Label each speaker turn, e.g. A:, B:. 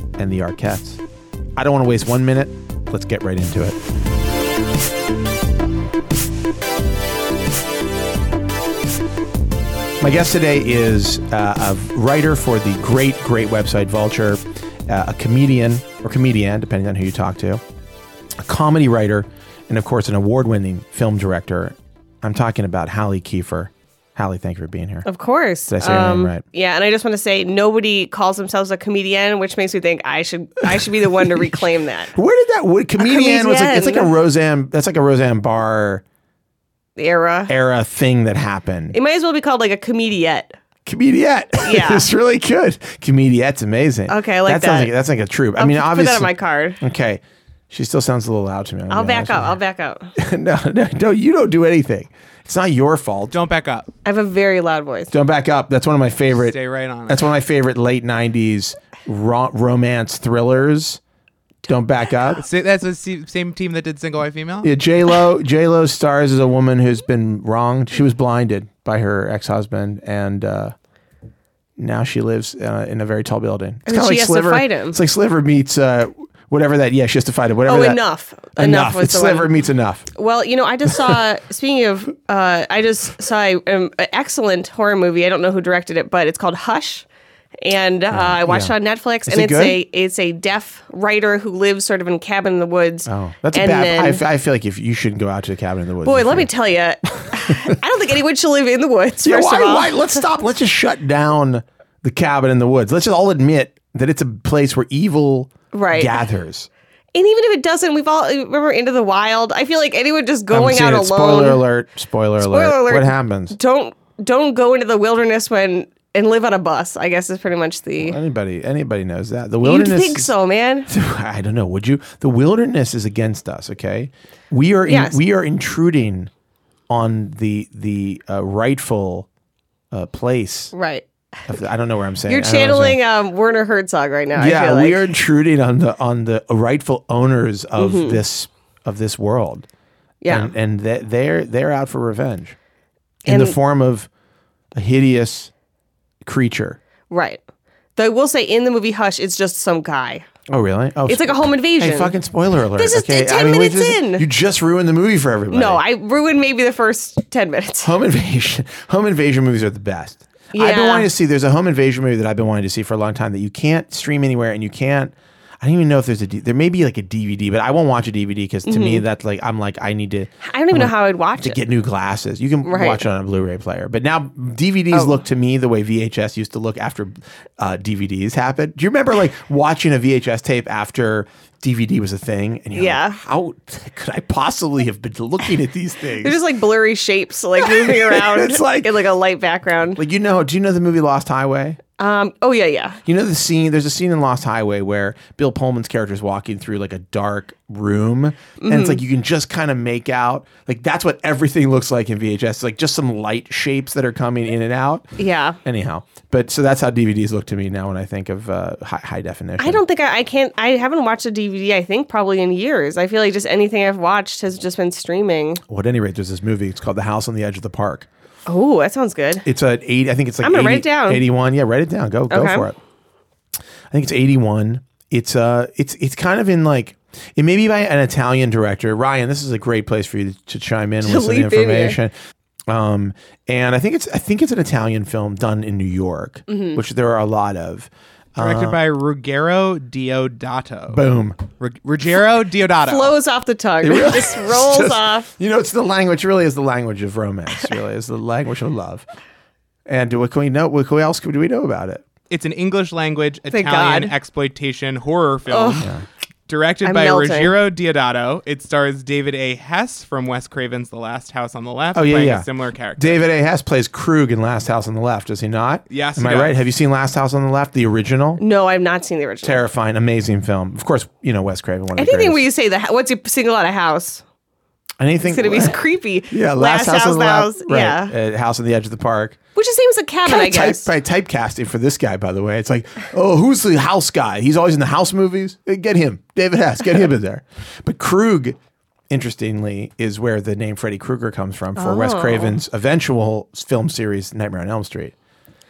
A: and the Arquettes. I don't want to waste one minute. Let's get right into it. My guest today is uh, a writer for the great, great website Vulture, uh, a comedian or comedian, depending on who you talk to, a comedy writer, and of course, an award winning film director. I'm talking about Hallie Kiefer. Hallie, thank you for being here.
B: Of course. Um,
A: Did I say your name right?
B: Yeah, and I just want to say nobody calls themselves a comedian, which makes me think I should I should be the one to reclaim that.
A: Where did that what, comedian, was like? It's like a
B: comedian.
A: Roseanne. That's like a Roseanne Barr
B: The era.
A: era thing that happened.
B: It might as well be called like a comediette.
A: Comediette.
B: Yeah.
A: it's really good. Comediette's amazing.
B: Okay, I like
A: that. Sounds
B: that.
A: like, that's like a troop. I
B: I'll
A: mean,
B: put that on
A: obviously.
B: my card.
A: Okay. She still sounds a little loud to me. I'm
B: I'll
A: gonna be honest
B: back out. I'll back out.
A: with you. no, no, no, you don't do anything. It's not your fault.
C: Don't back up.
B: I have a very loud voice.
A: Don't back up. That's one of my favorite.
C: Stay right on it.
A: That's one of my favorite late '90s ro- romance thrillers. Don't back up.
C: Say- That's the se- same team that did Single White Female.
A: Yeah, J Lo. J Lo stars as a woman who's been wronged. She was blinded by her ex husband, and uh, now she lives uh, in a very tall building. It's
B: And
A: kinda
B: she has to fight him.
A: It's like Sliver meets uh, whatever that. Yeah, she has to fight him. Whatever.
B: Oh,
A: that-
B: enough. Enough,
A: Enough.
B: was
A: It's
B: the one.
A: Sliver meets enough.
B: Well, you know, I just saw. speaking of, uh, I just saw a- um, an excellent horror movie. I don't know who directed it, but it's called Hush, and uh, I watched
A: yeah.
B: it on
A: Is
B: Netflix. and
A: it
B: it's
A: good?
B: a it's a deaf writer who lives sort of in a cabin in the woods.
A: Oh, that's a
B: and
A: bad.
B: then-
A: I f I I, feel like if you shouldn't go out to a cabin in the woods.
B: Boy,
A: if
B: let me
A: you're-
B: tell you, I don't think anyone should live in the woods.
A: Yeah,
B: first
A: why,
B: of all,
A: why? Let's stop. Let's just shut down the cabin in the woods. Let's just all admit that it's a place where evil
B: Right.
A: gathers.
B: and even if it doesn't, we've all remember Into the Wild. I feel like anyone just
A: I'm
B: going
A: saying
B: out
A: it.
B: alone.
A: Spoiler alert! Spoiler,
B: Spoiler alert.
A: What happens?
B: Don't don't go into the wilderness when and live on a bus. I guess is pretty much the.
A: Anybody, anybody knows that the
B: You'd
A: wilderness.
B: think so, man.
A: I don't know. Would you? The wilderness is against us. Okay, we are in,
B: Yes.
A: we are intruding on the the uh, rightful uh, place.
B: Right.
A: Of the, I don't know where I'm saying.
B: You're
A: I don't know what I'm saying.
B: channeling um, Werner Herzog right now. I
A: Yeah,
B: feel like.
A: we are intruding on the on the rightful owners of this of this world.
B: Mm-hmm. Yeah.
A: and, and they, they're they're out for revenge in the
B: And-
A: form of a hideous creature.
B: right. Though I will say, in the movie Hush, it's just some guy.
A: Oh, really? Oh,
B: It's like a home invasion.
A: Hey, fucking spoiler alert.
B: This is
A: okay?
B: 10
A: we
B: minutes
A: just-
B: in.
A: You just ruined the movie for everybody.
B: no, I ruined maybe the first ten minutes.
A: Home invasion. Home invasion movies are the best. I've been
B: Yeah.
A: wanting to see. There's a home invasion movie that I've been wanting to see for a long time that you can't stream anywhere, and you can't. I don't even know if there's a. D- there may be like a DVD, but I won't watch a DVD because to me that's like I'm like I need to
B: I don't even know Mm-hmm. how I'd watch it.
A: get new glasses. You can
B: Right. Oh.
A: watch it on a Blu-ray player, but now DVDs look to me the way VHS used to look after uh, DVDs happened. Do you remember like watching a VHS tape after DVD was a thing? And you're like,
B: Yeah.
A: how could I possibly have been looking at these things?
B: They're just like blurry shapes, like moving around.
A: It's like-
B: in like a light background.
A: like you know, do you know the movie Lost Highway?
B: Um. Oh yeah, yeah.
A: You know the scene. There's a scene in Lost Highway where Bill Pullman's character is walking through like a dark room, and
B: Mm-hmm.
A: it's like you can just kind of make out. Like that's what everything looks like in VHS. It's like just some light shapes that are coming in and out.
B: Yeah.
A: Anyhow, but so that's how DVDs look to me now when I think of uh, high, high definition.
B: I don't think I, I can't. I haven't watched a DVD. I think probably in years. I feel like just anything I've watched has just been streaming.
A: Well, at any rate, there's this movie. It's called The House on the Edge of the Park.
B: Oh, that sounds good.
A: It's an eight. I think it's like
B: I'm gonna
A: 80
B: write it down.
A: 81. Yeah, write it down. Go go
B: Okay.
A: for it. I think it's 81. It's uh it's it's kind of in like it may be by an Italian director. Ryan, this is a great place for you to, to chime in with some
B: leap in here.
A: information. Um and I think it's I think it's an Italian film done in New York,
B: Mm-hmm.
A: which there are a lot of. Uh-huh.
C: Directed by Ruggero Diodato.
A: Boom.
C: Rug- Ruggero Diodato.
B: Flows off the tongue. just rolls
A: Just-
B: off.
A: You know, it's the language. Really, is the language of romance. Really, is the language of love. And what can we know? What can we else do we know about it?
C: It's an English language
B: God.
C: Italian exploitation horror film. Directed
B: I'm
C: by
B: melting.
C: Ruggero Diodato. It stars David A. Hess from Wes Craven's The Last House on the Left,
A: Oh yeah,
C: playing
A: yeah.
C: a similar character.
A: David A. Hess plays Krug in Last House on the Left. Does he not?
C: Yes,
A: Am
C: he
A: I
C: does.
A: right? Have you seen Last House on the Left, the original?
B: No, I've not seen the original.
A: Terrifying, amazing film. Of course, you know Wes Craven. One of the
B: Anything
A: greatest.
B: where you say that, once you single out a house,
A: anything.
B: it's gonna be creepy.
A: yeah, Last, House, on the Left.
B: House, yeah.
A: right, uh, House on the Edge of the Park.
B: Which is same as a cabin, I
A: Kinda type-
B: guess.
A: by typecasting for this guy, by the way. It's like, oh, who's the Uh, house guy? He's always in the house movies. Eh, Get him, David Hess. Get him in there. But Krug, interestingly, is where the name Freddy Krueger comes from for Wes
B: Oh.
A: Craven's eventual film series Nightmare on Elm Street.